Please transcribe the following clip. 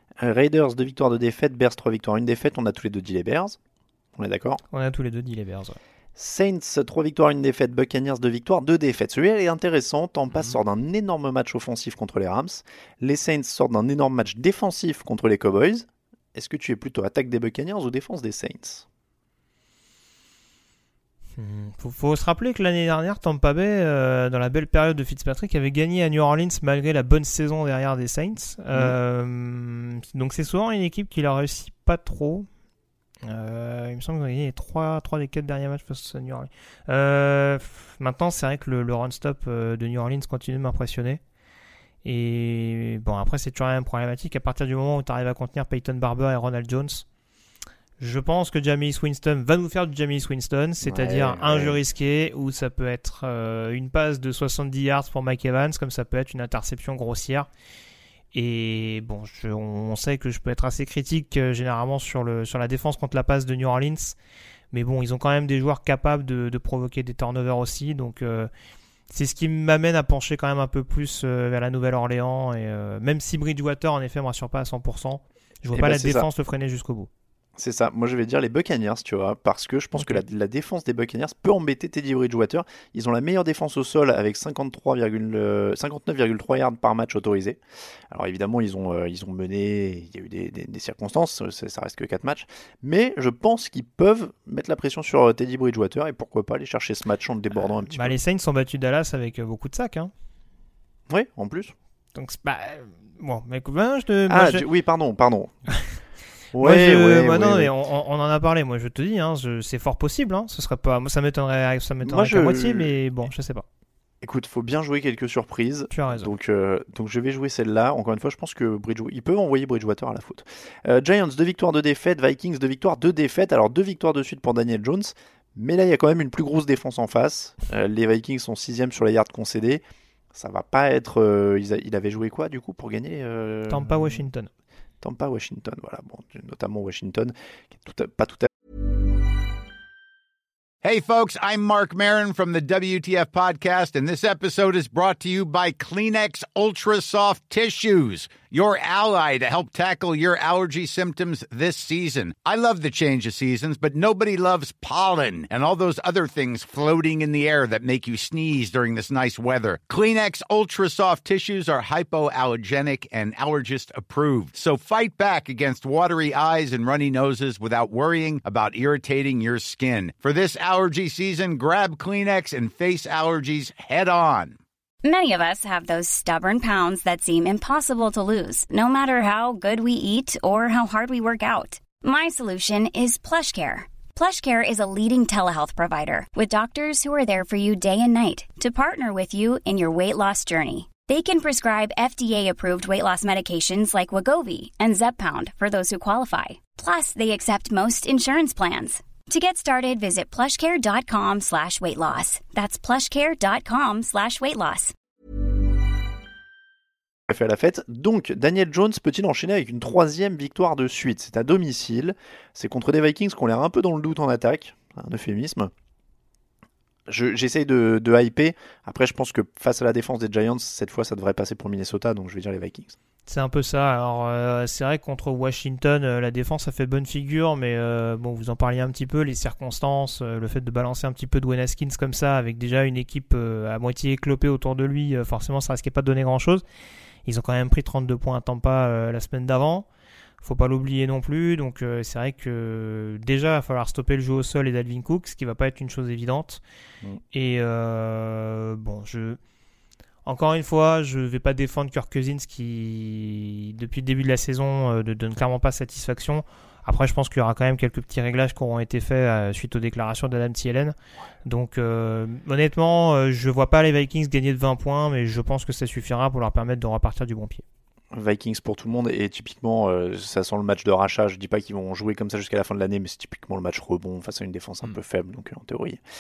Raiders 2 victoires de défaite Bears 3 victoires 1 défaite. On a tous les deux dit les Bears. On est d'accord? On a tous les deux dit les Bears ouais. Saints, 3 victoires, 1 défaite. Buccaneers, 2 victoires, 2 défaites. Celui-là est intéressant. Tampa mhm. sort d'un énorme match offensif contre les Rams. Les Saints sortent d'un énorme match défensif contre les Cowboys. Est-ce que tu es plutôt attaque des Buccaneers ou défense des Saints? Il hmm, faut, se rappeler que l'année dernière, Tampa Bay, euh, dans la belle période de Fitzpatrick, avait gagné à New Orleans malgré la bonne saison derrière des Saints. Mhm. Euh, donc c'est souvent une équipe qui la réussit pas trop. Euh, il me semble qu'ils ont gagné 3, 3 des 4 derniers matchs face à New Orleans. Euh, maintenant, c'est vrai que le, run-stop euh, de New Orleans continue de m'impressionner. Et bon, après, c'est toujours la même problématique. À partir du moment où tu arrives à contenir Peyton Barber et Ronald Jones, je pense que Jamie Winston va nous faire du Jamie Winston, c'est-à-dire un jeu risqué où ça peut être une passe de 70 yards pour Mike Evans, comme ça peut être une interception grossière. Et bon, on sait que je peux être assez critique euh, généralement sur, le, sur la défense contre la passe de New Orleans. Mais bon, ils ont quand même des joueurs capables de, provoquer des turnovers aussi. Donc euh, c'est ce qui m'amène à pencher quand même un peu plus euh, vers la Nouvelle-Orléans. Et même si Bridgewater en effet me rassure pas à 100%, je vois eh pas ben, la défense le freiner jusqu'au bout. C'est ça. Moi, je vais dire les Buccaneers, tu vois, parce que je pense que la, défense des Buccaneers peut embêter Teddy Bridgewater. Ils ont la meilleure défense au sol avec 59,3 euh, yards par match autorisé. Alors évidemment, ils ont, euh, ils ont mené, il y a eu des, circonstances, ça reste que 4 matchs, mais je pense qu'ils peuvent mettre la pression sur euh, Teddy Bridgewater et pourquoi pas aller chercher ce match en le débordant un petit bah, peu. Les Saints sont battus Dallas avec beaucoup de sacs. Hein. Oui, en plus. Donc, bah, bon, mais ben, je te. Ah, oui, pardon, pardon. Ouais, ouais, non, mais on, en a parlé. Moi, je te dis, hein, c'est fort possible. Hein. Ce serait pas, moi, ça m'étonnerait, ça m'étonnerait je... moitié, mais bon, je sais pas. Écoute, faut bien jouer quelques surprises. Tu as raison. Donc, euh, donc je vais jouer celle-là. Encore une fois, je pense que Bridgewater, ils peuvent envoyer Bridgewater à la faute. Euh, Giants, deux victoires, deux défaites. Vikings, deux victoires, deux défaites. Alors, deux victoires de suite pour Daniel Jones. Mais là, il y a quand même une plus grosse défense en face. Euh, les Vikings sont sixième sur les yards concédés. Ça va pas être. il avait joué quoi du coup pour gagner Tampa Washington. Tampa, Washington, voilà, bon, notamment Washington, qui est tout à, pas tout à Hey, folks, I'm Mark Marin from the WTF Podcast, and this episode is brought to you by Kleenex Ultra Soft Tissues, your ally to help tackle your allergy symptoms this season. I love the change of seasons, but nobody loves pollen and all those other things floating in the air that make you sneeze during this nice weather. Kleenex Ultra Soft Tissues are hypoallergenic and allergist approved, so fight back against watery eyes and runny noses without worrying about irritating your skin. For this allergy season, grab Kleenex and face allergies head on. Many of us have those stubborn pounds that seem impossible to lose, no matter how good we eat or how hard we work out. My solution is PlushCare. PlushCare is a leading telehealth provider with doctors who are there for you day and night to partner with you in your weight loss journey. They can prescribe FDA-approved weight loss medications like Wagovi and Zepbound for those who qualify. Plus, they accept most insurance plans. To get started, visit plushcare.com slash weight loss. That's plushcare.com slash weight loss. fait la fête. Donc, Daniel Jones peut-il enchaîner avec une troisième victoire de suite? C'est à domicile. C'est contre des Vikings qui ont l'air un peu dans le doute en attaque. Un euphémisme. J'essaye de, de hyper. Après, je pense que face à la défense des Giants, cette fois, ça devrait passer pour Minnesota. Donc, je vais dire les Vikings. C'est un peu ça. Alors, euh, c'est vrai que contre Washington, euh, la défense a fait bonne figure, mais euh, bon, vous en parliez un petit peu, les circonstances, le fait de balancer un petit peu de Haskins comme ça, avec déjà une équipe à moitié éclopée autour de lui, forcément, ça risquait pas de donner grand chose. Ils ont quand même pris 32 points à Tampa la semaine d'avant. Faut pas l'oublier non plus. Donc, c'est vrai que déjà, il va falloir stopper le jeu au sol et d'Alvin Cook, ce qui va pas être une chose évidente. Mm. Et bon, je encore une fois, je ne vais pas défendre Kirk Cousins qui, depuis le début de la saison, euh, ne donne clairement pas satisfaction. Après, je pense qu'il y aura quand même quelques petits réglages qui auront été faits euh, suite aux déclarations d'Adam Thielen. Donc, euh, honnêtement, je ne vois pas les Vikings gagner de 20 points, mais je pense que ça suffira pour leur permettre de repartir du bon pied. Vikings pour tout le monde et typiquement euh, ça sent le match de rachat. Je dis pas qu'ils vont jouer comme ça jusqu'à la fin de l'année, mais c'est typiquement le match rebond face à une défense un hmm. peu faible, donc en théorie.